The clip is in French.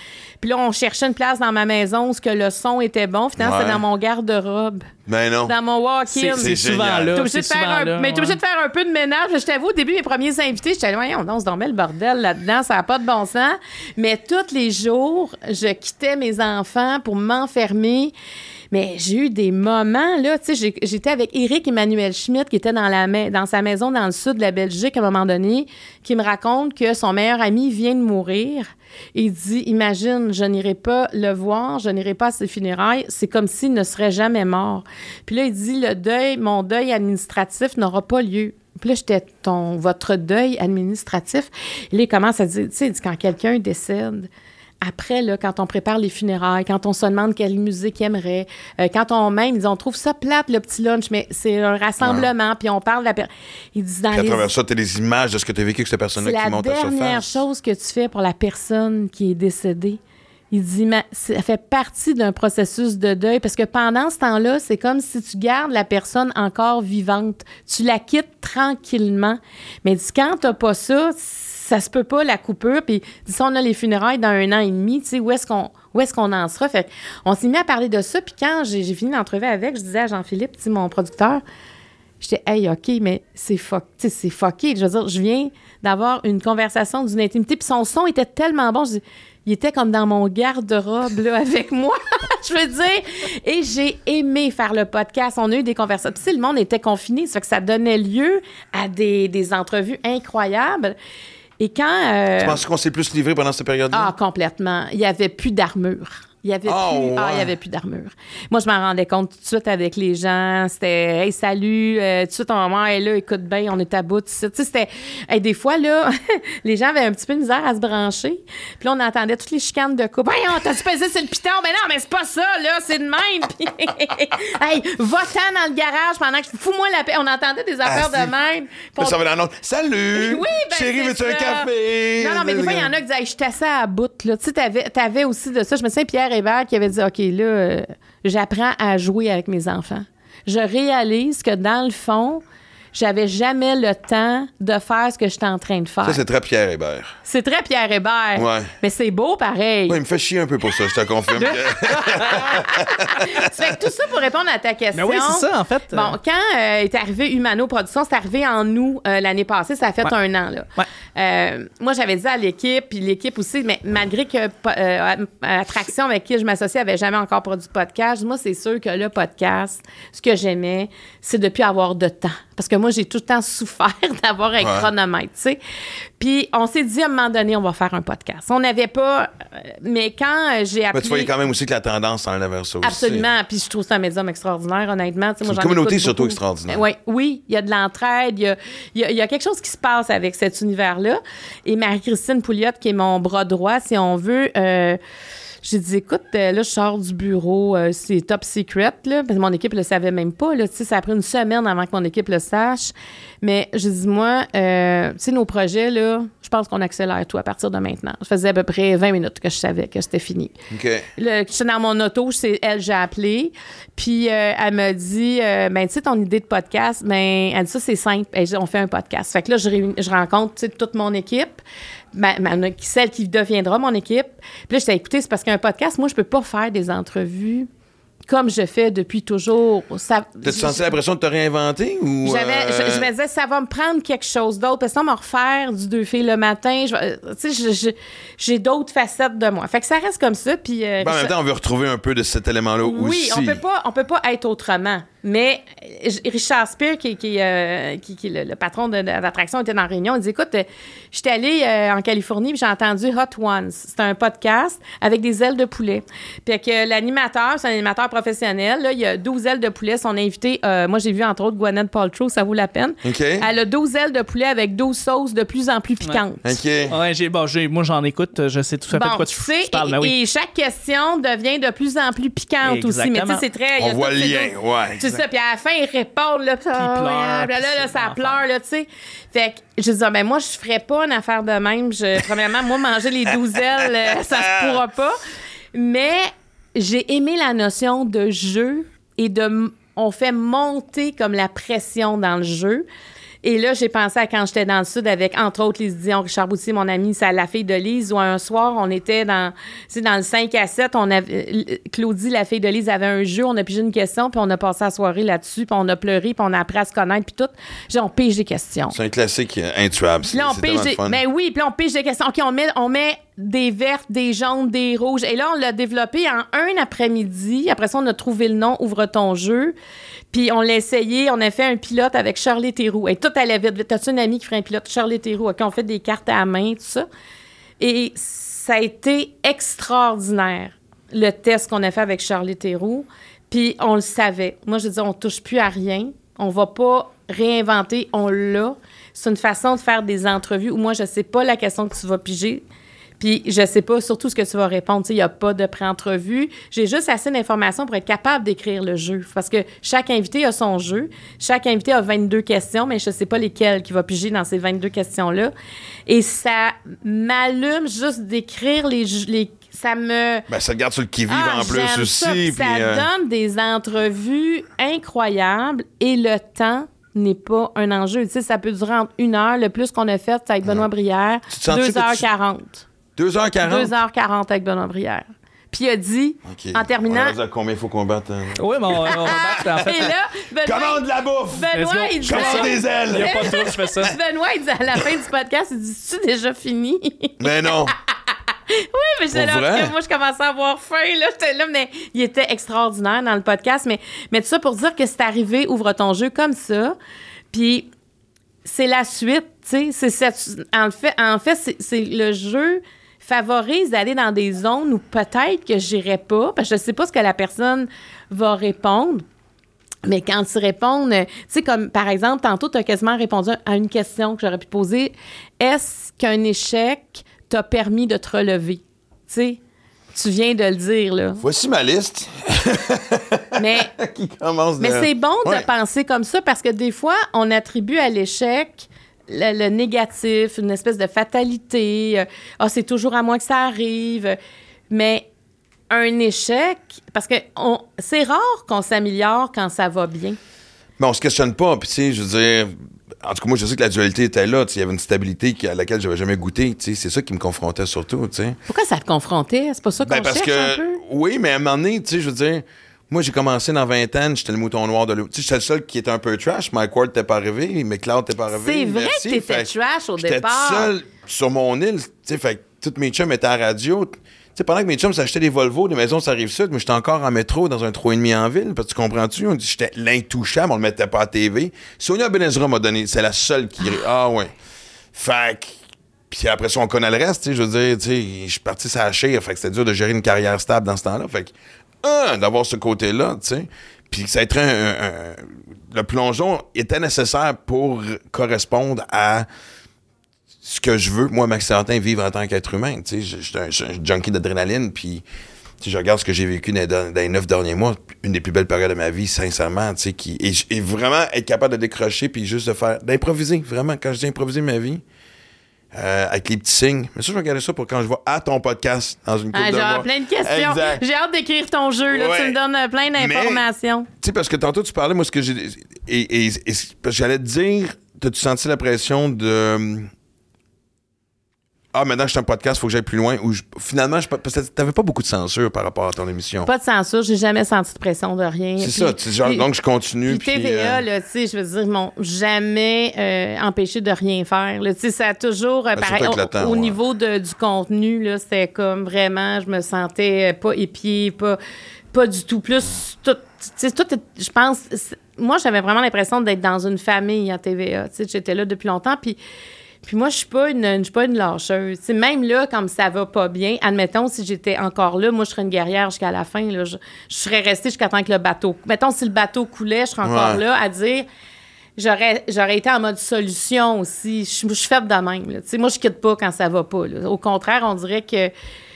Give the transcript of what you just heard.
Puis là, on cherchait une place dans ma maison où ce que le son était bon. Finalement, Ouais. c'était dans mon garde-robe, Ben non. dans mon walk-in. C'est souvent génial. là. T'es obligé C'est de faire souvent un, là. mais t'es obligé ouais. de faire un peu de ménage. Je t'avoue, au début, mes premiers invités, j'étais là, voyons, on se dormait le bordel là-dedans, ça n'a pas de bon sens. Mais tous les jours, je quittais mes enfants pour m'enfermer. Mais j'ai eu des moments, là, tu sais, j'étais avec Éric Emmanuel Schmitt, qui était dans, la dans sa maison dans le sud de la Belgique à un moment donné, qui me raconte que son meilleur ami vient de mourir. Il dit, imagine, je n'irai pas le voir, je n'irai pas à ses funérailles, c'est comme s'il ne serait jamais mort. Puis là, il dit, le deuil, mon deuil administratif n'aura pas lieu. Puis là, j'étais ton, votre deuil administratif. Il commence à dire, tu sais, quand quelqu'un décède, après, là, quand on prépare les funérailles, quand on se demande quelle musique il aimerait, euh, quand on même, ils disent, on trouve ça plate, le petit lunch, mais c'est un rassemblement, puis on parle de la... per- Il dit, dans Puis à les... travers ça, t'as des images de ce que t'as vécu avec cette C'est personne-là qui la monte à dernière surface. chose que tu fais pour la personne qui est décédée. Il dit, ma- ça fait partie d'un processus de deuil parce que pendant ce temps-là, c'est comme si tu gardes la personne encore vivante. Tu la quittes tranquillement. Mais quand t'as pas ça, ça se peut pas la coupure. Puis si on a les funérailles dans un an et demi, tu sais, où est-ce qu'on où est-ce qu'on en sera? Fait on s'est mis à parler de ça. Puis quand j'ai fini l'entrevue avec, je disais à Jean-Philippe, mon producteur, J'étais, hey, OK, mais c'est fuck, c'est fucké. Je veux dire, je viens d'avoir une conversation d'une intimité, puis son son était tellement bon. Je dis, il était comme dans mon garde-robe avec moi, je veux dire. Et j'ai aimé faire le podcast. On a eu des conversations. Puis, sais, le monde était confiné, ça que ça donnait lieu à des, des entrevues incroyables. Et quand... euh, Tu penses qu'on s'est plus livré pendant cette période-là? ah, complètement. Il n'y avait plus d'armure. Il y avait Ah, plus, ouais. ah, il y avait plus d'armure. Moi, je m'en rendais compte tout de suite avec les gens. C'était, hey, salut, euh, tout de suite, on maman est là, écoute bien, on est à bout. tout ça. Tu sais, c'était, hey, des fois, là, les gens avaient un petit peu de misère à se brancher. Puis là, on entendait toutes les chicanes de couple. Hey, on t'a-tu pesé sur le piton? Mais non, mais c'est pas ça, là, c'est de même. Puis, hey, va-t'en dans le garage pendant que je fous-moi la paix. On entendait des affaires Ah, de même. On- ça va dans l'autre. Salut! oui, ben, Chérie, veux-tu un café? Non, non, mais des fois, il y en a qui disaient, Hey, je t'assais à bout. Là. Tu sais, t'avais, t'avais aussi de ça. Je me souviens, Pierre Qui avait dit, OK, là, euh, j'apprends à jouer avec mes enfants. Je réalise que dans le fond, j'avais jamais le temps de faire ce que j'étais en train de faire. Ça, c'est très Pierre Hébert. c'est très Pierre Hébert. Ouais. Mais c'est beau pareil. Ouais, il me fait chier un peu pour ça, je te confirme. que- Ça fait que tout ça pour répondre à ta question. Mais oui, c'est ça, en fait. Bon, quand euh, est arrivé Humano Production, c'est arrivé en août euh, l'année passée, ça a fait Ouais. un an. Là. Ouais. Euh, moi, j'avais dit à l'équipe, puis l'équipe aussi, mais malgré que euh, Attraction avec qui je m'associais avait jamais encore produit de podcast, moi, c'est sûr que le podcast, ce que j'aimais, c'est de plus avoir de temps. Parce que moi, j'ai tout le temps souffert d'avoir un Ouais. chronomètre, tu sais. Puis on s'est dit à un moment donné, on va faire un podcast. On n'avait pas... euh, mais quand euh, j'ai appelé... Mais tu voyais quand même aussi que la tendance en vers ça aussi. Absolument. Puis je trouve ça un médium extraordinaire, honnêtement. C'est une communauté surtout extraordinaire. Oui, oui, il y a de l'entraide, il y a quelque chose qui se passe avec cet univers-là. Et Marie-Christine Pouliot, qui est mon bras droit, si on veut, euh, j'ai dit, écoute, euh, là, je sors du bureau, euh, c'est top secret, là, parce que mon équipe le savait même pas, là, tu sais, ça a pris une semaine avant que mon équipe le sache. Mais j'ai dit, moi, euh, tu sais, nos projets, là, je pense qu'on accélère tout à partir de maintenant. Ça faisait à peu près 20 minutes que je savais que c'était fini. OK. Le, j'étais dans mon auto, c'est elle, j'ai appelé. Puis euh, elle me dit, ben, tu sais, ton idée de podcast, ben, elle dit ça, c'est simple. Elle dit, on fait un podcast. Fait que là, je, je rencontre, tu sais, toute mon équipe, ma, ma- celle qui deviendra mon équipe. Puis là, je t'ai écouté, c'est parce qu'un podcast, moi, je peux pas faire des entrevues comme je fais depuis toujours. T'as-tu senti l'impression de te réinventer ou. j'avais, euh, je, je me disais, ça va me prendre quelque chose d'autre. Parce que ça me refaire du deux filles le matin. Tu j'ai d'autres facettes de moi. Fait que ça reste comme ça. Puis, euh, ben, en même temps, on veut retrouver un peu de cet élément-là oui, aussi. on peut pas, on peut pas être autrement. Mais euh, Richard Spear, qui, qui, euh, qui- qui est le, le patron de, de l'attraction, était dans la réunion. Il dit Écoute, euh, j'étais allé euh, en Californie puis j'ai entendu Hot Ones. C'est un podcast avec des ailes de poulet. Puis que l'animateur, c'est un animateur professionnel. Là, il y a 12 ailes de poulet. Son invité, euh, moi, j'ai vu entre autres Gwyneth Paltrow, ça vaut la peine. OK. Elle a 12 ailes de poulet avec 12 sauces de plus en plus piquantes. OK. Ouais, j'ai, bon, j'ai, moi, j'en écoute, je sais tout à fait de Bon, quoi tu sais, tu parles. et, mais oui. et chaque question devient de plus en plus piquante aussi. Mais tu sais, c'est très. On voit le lien, ouais. C'est ça. Puis à la fin, ils répondent. Là, puis, ah, puis là, ça pleure, là, tu sais. Fait que je dis, ah, ben moi, je ferais pas une affaire de même. Je, premièrement, moi, manger les douze ailes, euh, ça se pourra pas. Mais j'ai aimé la notion de jeu et de. m- On fait monter comme la pression dans le jeu. Et là, j'ai pensé à quand j'étais dans le sud avec, entre autres, Lise Dion, Richard Boutier, mon ami, c'est la fille de Lise, où un soir, on était dans, dans le 5 à 7, on avait, euh, Claudie, la fille de Lise, avait un jeu, on a pigé une question, puis on a passé la soirée là-dessus, puis on a pleuré, puis on a appris à se connaître, puis tout. Genre, on pige des questions. C'est un classique euh, intuable. Puis là, on pige des... Mais oui, puis là, on pige des questions. OK, on met, on met des vertes, des jaunes, des rouges. Et là, on l'a développé en un après-midi. Après ça, on a trouvé le nom, Ouvre ton jeu. Puis on l'a essayé. On a fait un pilote avec Charlie Théroux. Et tout allait vite. T'as-tu une amie qui ferait un pilote? Charlie Théroux. OK, on fait des cartes à la main, tout ça. Et ça a été extraordinaire, le test qu'on a fait avec Charlie Théroux. Puis on le savait. Moi, je dis, on touche plus à rien. On va pas réinventer, on l'a. C'est une façon de faire des entrevues où moi, je sais pas la question que tu vas piger. Puis je sais pas surtout ce que tu vas répondre. Il n'y a pas de pré-entrevue. J'ai juste assez d'informations pour être capable d'écrire le jeu. Parce que chaque invité a son jeu. Chaque invité a 22 questions, mais je sais pas lesquelles qui va piger dans ces 22 questions-là. Et ça m'allume juste d'écrire les. Ça me... Ben, ça te garde sur le qui-vive Ah, en plus aussi. Ça, puis ça euh, donne des entrevues incroyables et le temps n'est pas un enjeu. Tu sais, ça peut durer entre une heure. Le plus qu'on a fait, c'est avec Benoît Brière, Tu te sens-tu que tu- 2h40. 2h40. 2h40 avec Benoît Brière. Puis il a dit, en terminant. On a dit à combien il faut qu'on batte. hein? Oui, mais on, on va battre, en fait. Et là, Benoît, Commande la bouffe! Benoît, il disait, Commande des Il n'y a ailes! pas de je fais ça. Benoît, il dit à la fin du podcast, il dit, c'est-tu déjà fini? Mais non! mais j'étais là, parce que moi, je commençais à avoir faim, là. J'étais là, mais il était extraordinaire dans le podcast. Mais, mais tout ça pour dire que c'est arrivé, ouvre ton jeu comme ça. Puis c'est la suite, tu sais. C'est cette- En fait, en fait c'est, c'est le jeu favorise d'aller dans des zones où peut-être que j'irai pas, parce que je sais pas ce que la personne va répondre. Mais quand tu réponds, euh, tu sais, comme par exemple, tantôt, tu as quasiment répondu à une question que j'aurais pu poser. Est-ce qu'un échec t'a permis de te relever? Tu sais, tu viens de le dire, là. Voici ma liste Mais, qui commence de... mais c'est bon Ouais. de penser comme ça parce que des fois, on attribue à l'échec le, le négatif, une espèce de fatalité. euh, Ah, c'est toujours à moi que ça arrive. Mais un échec, parce que on- c'est rare qu'on s'améliore quand ça va bien. Mais on se questionne pas. Puis, tu sais, je veux dire, en tout cas, moi, je sais que la dualité était là. Il y avait une stabilité à laquelle j'avais jamais goûté. C'est ça qui me confrontait surtout. tu sais. Pourquoi ça te confrontait? C'est pas ça qu'on Ben, cherche un que, peu? oui, mais à un moment donné, je veux dire, moi, j'ai commencé dans 20 ans, j'étais le mouton noir de l'eau. Tu sais, j'étais le seul qui était un peu trash. Mike Ward n'était pas arrivé, McLeod n'était pas arrivé. C'est vrai Merci. que t'étais trash au J'étais départ. tout seul sur mon île. Tu sais, fait que tous mes chums étaient à la radio. Tu sais, pendant que mes chums s'achetaient des Volvo, des maisons, ça arrive sud, mais j'étais encore en métro dans un 3,5 en ville. Parce que tu comprends-tu? On dit j'étais l'intouchable, on le mettait pas à TV. Sonia Benezra m'a donné, c'est la seule qui. Ah ouais. Fait que. Puis après ça, on connaît le reste, tu sais, je veux dire, tu sais, je suis parti chire, fait que c'était dur de gérer une carrière stable dans ce temps-là. Fait que, d'avoir ce côté-là, tu sais. Puis ça été un, un- un- Le plongeon était nécessaire pour correspondre à ce que je veux, moi, Max Salentin, vivre en tant qu'être humain. Tu sais, je suis un, junkie d'adrénaline, puis tu sais, je regarde ce que j'ai vécu dans les neuf derniers mois, une des plus belles périodes de ma vie, sincèrement, tu sais, qui, et, et vraiment être capable de décrocher, puis juste de faire, d'improviser, vraiment, quand je dis improviser ma vie, euh, avec les petits signes. Mais ça, je vais regarder ça pour quand je vais à ton podcast dans une couple Ah, de mois. plein de questions. Exact. J'ai hate d'écrire ton jeu. Là. Ouais. Tu me donnes euh, plein d'informations. Tu sais, parce que tantôt, tu parlais, moi, ce que j'ai. Et, j'allais te dire, t'as-tu senti la pression de. Ah, maintenant, je suis un podcast, faut que j'aille plus loin. Ou je- finalement, je, parce que t'avais pas beaucoup de censure par rapport à ton émission. Pas de censure. J'ai jamais senti de pression de rien. C'est ça, genre, puis- donc je continue. Puis Puis, TVA, euh, là, tu sais, je veux dire, ils m'ont jamais euh, empêché de rien faire. Tu sais, ça a toujours, euh, Ben, pareil, au, le temps, au ouais. niveau de- du contenu, là, c'était comme vraiment, je me sentais euh, pas épiée, pas, pas du tout. Plus, tout, tout, je pense, moi, j'avais vraiment l'impression d'être dans une famille à TVA. Tu sais, j'étais là depuis longtemps, puis... Puis moi, je suis pas une, je suis pas une lâcheuse. Tu sais, même là, comme ça va pas bien, admettons, si j'étais encore là, moi, je serais une guerrière jusqu'à la fin. Là. Je, je serais restée jusqu'à temps que le bateau... Mettons, si le bateau coulait, je serais encore Ouais. là à dire... J'aurais, j'aurais été en mode solution aussi. Je, suis- je suis faite de même. là. Tu sais, moi, je quitte pas quand ça va pas. là. Au contraire, on dirait que